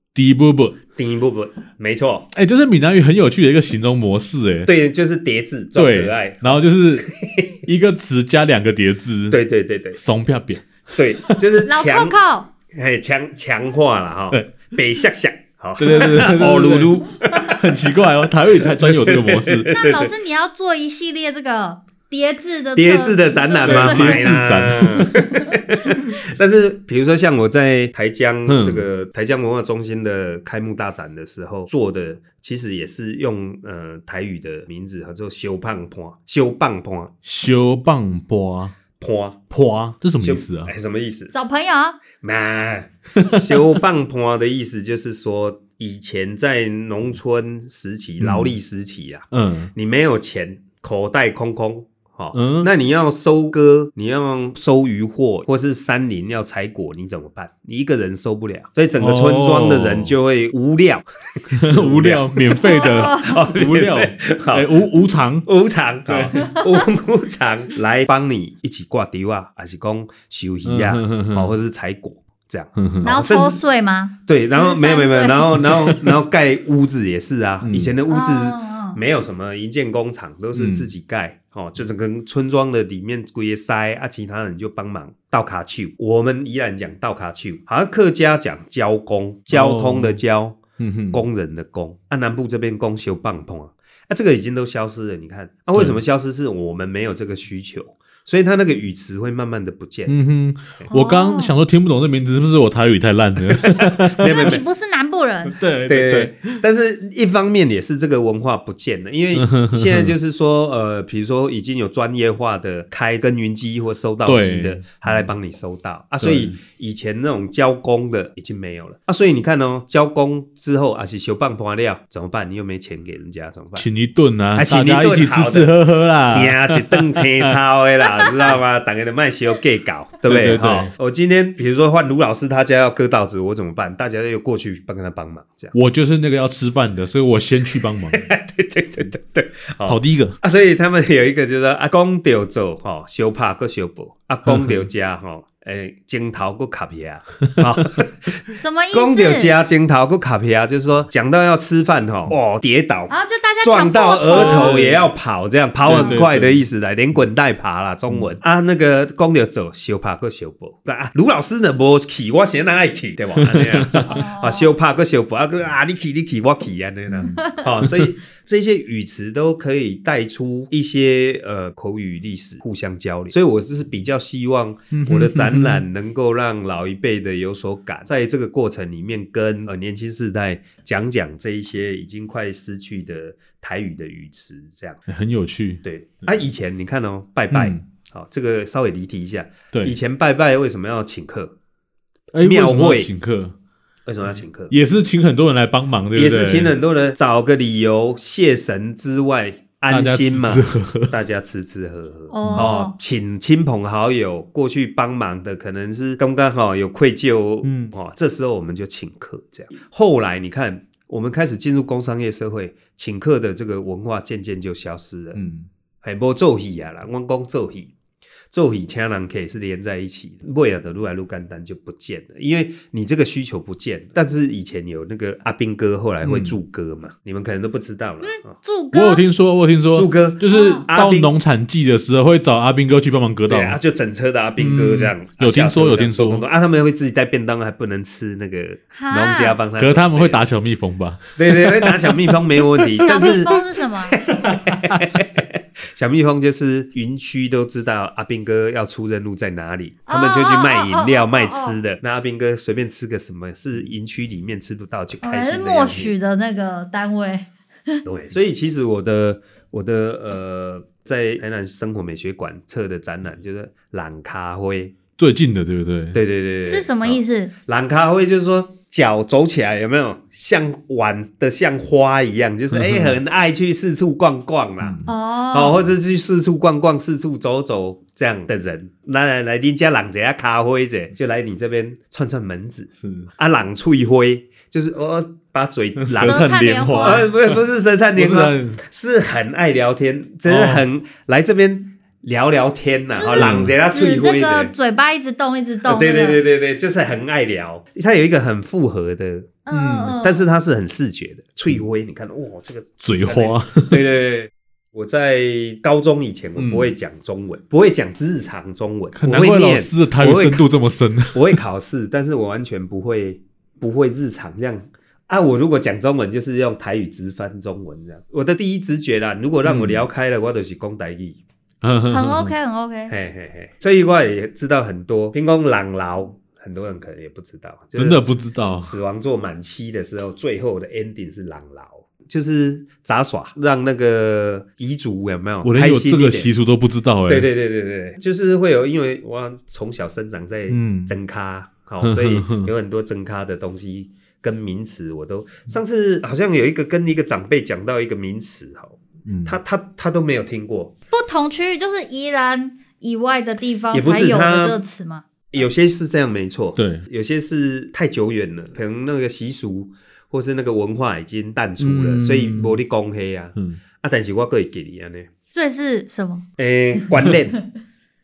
第一步步，丁一步步，没错，哎、这是闽南语很有趣的一个形容模式、哎，对，就是叠字，装对可爱，，然后就是 一个词加两个叠字，，对对对对怂啪啪，对，就是老扣强，扣，哎，强强化了哈对，北下下，好，对对对对 对对哦噜噜，很奇怪哦，台语才专有这个模式，那老师你要做一系列这个叠字的叠策字的展览对吗？对对买买啦。 但是，比如说像我在台江嗯这个台江文化中心的开幕大展的时候做的，其实也是用呃台语的名字，叫做修棒坡、修棒坡、修棒波坡，坡，这什么修意思啊哎，？什么意思？找朋友啊，哦那 修棒坡的意思就是说，以前在农村时期、嗯劳力时期啊， 嗯，你没有钱，口袋空空，好、嗯那你要收割，你要收渔获，或是山林要采果，你怎么办？你一个人收不了，所以整个村庄的人就会无料，无料，免费 的无料，哦好。哎，无无偿， 无偿，好无无偿来帮你一起挂丢啊，还是讲收鱼啊嗯哼哼，哼好，或者是采果这样。哼嗯哼然后甚抽至税吗？对，然后13没有没有没有，岁然后然后然后盖屋子也是啊，嗯以前的屋子哦没有什么营建工厂，都是嗯自己盖、哦，就整个村庄的里面归塞啊，其他人就帮忙倒卡丘。我们依然讲倒卡丘，好像客家讲交工，交哦通的交，哼嗯哼工人的工。啊，南部这边工修棒碰啊，啊，这个已经都消失了。你看，啊，为什么消失？是我们没有这个需求，所以它那个语词会慢慢的不见。嗯哼，我刚想说听不懂这名字，是不是我台语太烂了？因为你不是南部人， 对 对对，但是一方面也是这个文化不见了，因为现在就是说，呃，比如说已经有专业化的开耕耘机或收稻机的对，他来帮你收稻对啊，所以以前那种交工的已经没有了啊，所以你看哦，交工之后啊是修棒花料怎么办？你又没钱给人家怎么 办？请一顿啊，啊请大一家顿一起吃吃喝喝啦，加一顿青草的 啦，知道吗？大家的卖修给搞，对不对对对哈我今天比如说换卢老师他家要割稻子，我怎么办？大家又过去帮他帮忙，这样。我就是那个要吃饭的，所以我先去帮忙， 对对对对对，好跑第一个。啊，所以他们有一个就是说啊，公着做吼，相拍搁相报；啊，公着家吼，诶，镜头过卡皮啊，啊，什么意公掉思？加镜头过卡皮啊，就是说讲到要吃饭吼，哇，跌倒然后就大家撞抢到破额头头也要跑，这样跑很快的意思来，连滚带爬啦，中文啊，那个光着走，小怕个小步啊，卢老师呢无去，我先爱去，对吧？安尼啊哦啊，小怕个小步啊，个啊，你去你去，我去安尼啦。嗯 好，所以这些语词都可以带出一些呃口语历史互相交流，所以我是比较希望嗯我的展览能够让老一辈的有所感，在这个过程里面跟呃年轻世代讲讲这一些已经快失去的台语的语词，这样哎很有趣。对。啊，以前你看哦，拜拜，嗯好，这个稍微离题一下，对，以前拜拜为什么要请客？哎为什么庙会要请客为什么要请客？也是请很多人来帮忙，对不也对？是请很多人找个理由谢神之外大安家心嘛吃，喝喝大家吃吃喝喝。哦哦，，请亲朋好友过去帮忙的，可能是刚刚好有愧疚，嗯嗯，哦，这时候我们就请客这样。后来你看，我们开始进入工商业社会，请客的这个文化渐渐就消失了。嗯，还无做戏啊啦，阮讲做戏，做戏请人客是连在一起的，尾啊的愈来愈简单就不见了，因为你这个需求不见了。但是以前有那个阿兵哥，后来嗯会祝歌嘛，你们可能都不知道了。哦祝我有哥听说，我有听说，祝歌就是哦到阿兵农产季的时候会找阿兵哥去帮忙割稻对啊，米，就整车的阿兵哥这样，嗯啊有听说有听说小车这样咚咚咚啊，他们会自己带便当，还不能吃那个哈农家帮他准备的。可是他们会打小蜜蜂吧？对，对对，会打小蜜蜂没有问题， 小但蜜是蜂是什 么？小蜜蜂就是云区都知道阿兵哥要出任务在哪里，他们就去卖饮哦哦哦哦料、哦卖吃的。那阿兵哥随便吃个什么是营区里面吃不到，就哦开是心的默样子。许的那个单位。对，所以其实我的我的呃，在台南生活美学馆测的展览就是懒咖啡，最近的，对不对？，对对对对，是什么意思？思？懒咖啡就是说。脚走起来有没有像碗的像花一样？就是哎、很爱去四处逛逛啦。嗯哦，哦，或者是去四处逛逛、四处走走这样的人，那来来人家朗一下咖啡者，就来你这边串串门子是啊，朗脆灰就是哦，把嘴朗舌舌。灿灿莲莲花花呃，，不是不是舌灿不莲是哦花，很是很爱聊天，真的很、来这边聊聊天呐、啊，朗着他脆指那灰个的，哦嘴巴一直动，一直动。对对那个对，对对，就是很爱聊。他有一个很复合的，嗯嗯，但是他是很视觉的，脆灰，你看，哇，这个嘴花， 对对对，我在高中以前我不会讲中文，不会讲日常中文，我嗯难会怪老念，师的台语我会深度这么深。 啊我会考试，但是我完全不会不会日常这样。啊，我如果讲中文，就是用台语直翻中文这样。我的第一直觉啦，如果让我聊开了，我就是讲台语。 很嗯很 OK，很嗯 OK。嘿嘿嘿，这一块也知道很多，听讲朗劳，很多人可能也不知道，就是真的不知道。死亡座满期的时候，最后的 ending 是朗劳，就是杂耍，让那个遗族有没有我连开有心这一个点？习俗都不知道哎、对对对对对，就是会有，因为我从小生长在嗯真咖，好、所以有很多真咖的东西跟名词我都上次好像有一个跟一个长辈讲到一个名词，哈，嗯，他他他都没有听过，不同区域就是宜兰以外的地方也不才是有它的这个词嘛。有些是这样没错，对有些是太久远了，可能那个习俗或是那个文化已经淡出了，嗯所以无你讲黑啊，嗯，啊，但是我可会给你安尼，所以是什么？诶、关 链